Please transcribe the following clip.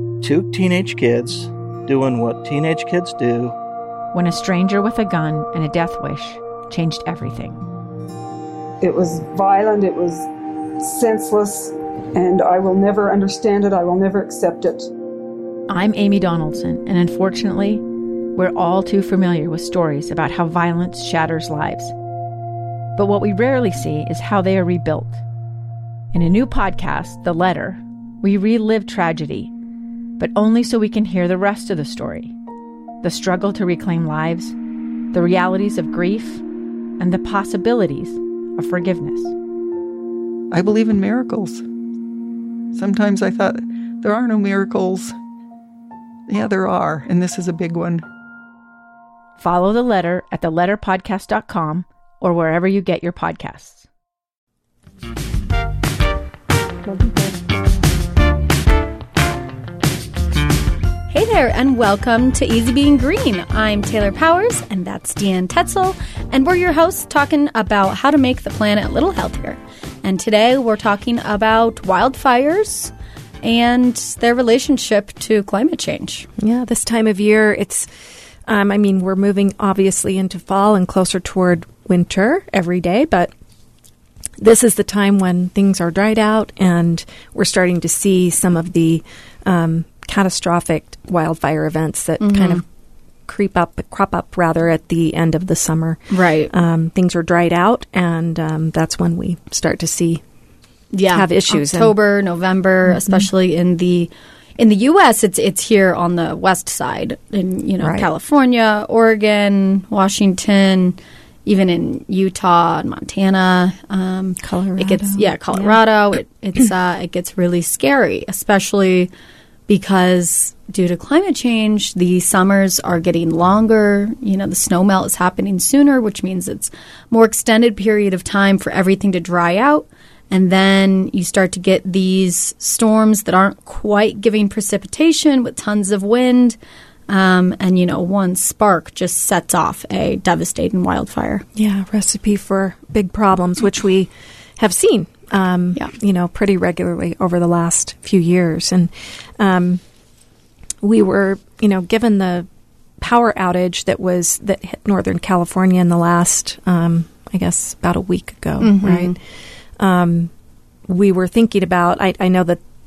Two teenage kids doing what teenage kids do. When a stranger with a gun and a death wish changed everything. It was violent, it was senseless, and I will never understand it. I will never accept it. I'm Amy Donaldson, and unfortunately, we're all too familiar with stories about how violence shatters lives. But what we rarely see is how they are rebuilt. In a new podcast, The Letter, we relive tragedy, but only so we can hear the rest of the story the struggle to reclaim lives, the realities of grief, and the possibilities of forgiveness. I believe in miracles. Sometimes I thought, there are no miracles. Yeah, there are, and this is a big one. Follow the letter at theletterpodcast.com or wherever you get your podcasts. Hey there, and welcome to Easy Being Green. I'm Taylor Powers, and that's Deanne Tetzel, and we're your hosts talking about how to make the planet a little healthier. And today we're talking about wildfires and their relationship to climate change. Yeah, this time of year, it's, um, I mean, we're moving obviously into fall and closer toward winter every day, but this is the time when things are dried out and we're starting to see some of the um, catastrophic wildfire events that Mm-hmm. kind of creep up, crop up rather at the end of the summer. Right. Um, things are dried out, and um, that's when we start to see yeah, have issues and- October, November, especially in the in the U.S. It's it's here on the west side in you know Right. California, Oregon, Washington, even in Utah and Montana. Um, Colorado. It gets yeah, Colorado. It it's uh, it gets really scary, especially because due to climate change, the summers are getting longer. You know, the snow melt is happening sooner, which means it's more extended period of time for everything to dry out. And then you start to get these storms that aren't quite giving precipitation with tons of wind. Um, and, you know, one spark just sets off a devastating wildfire. Yeah, recipe for big problems, which we have seen, um, Yeah. you know, pretty regularly over the last few years. And um, we were, you know, given the power outage that was that hit Northern California in the last, um, I guess, about a week ago, right? Um, we were thinking about. I, I know that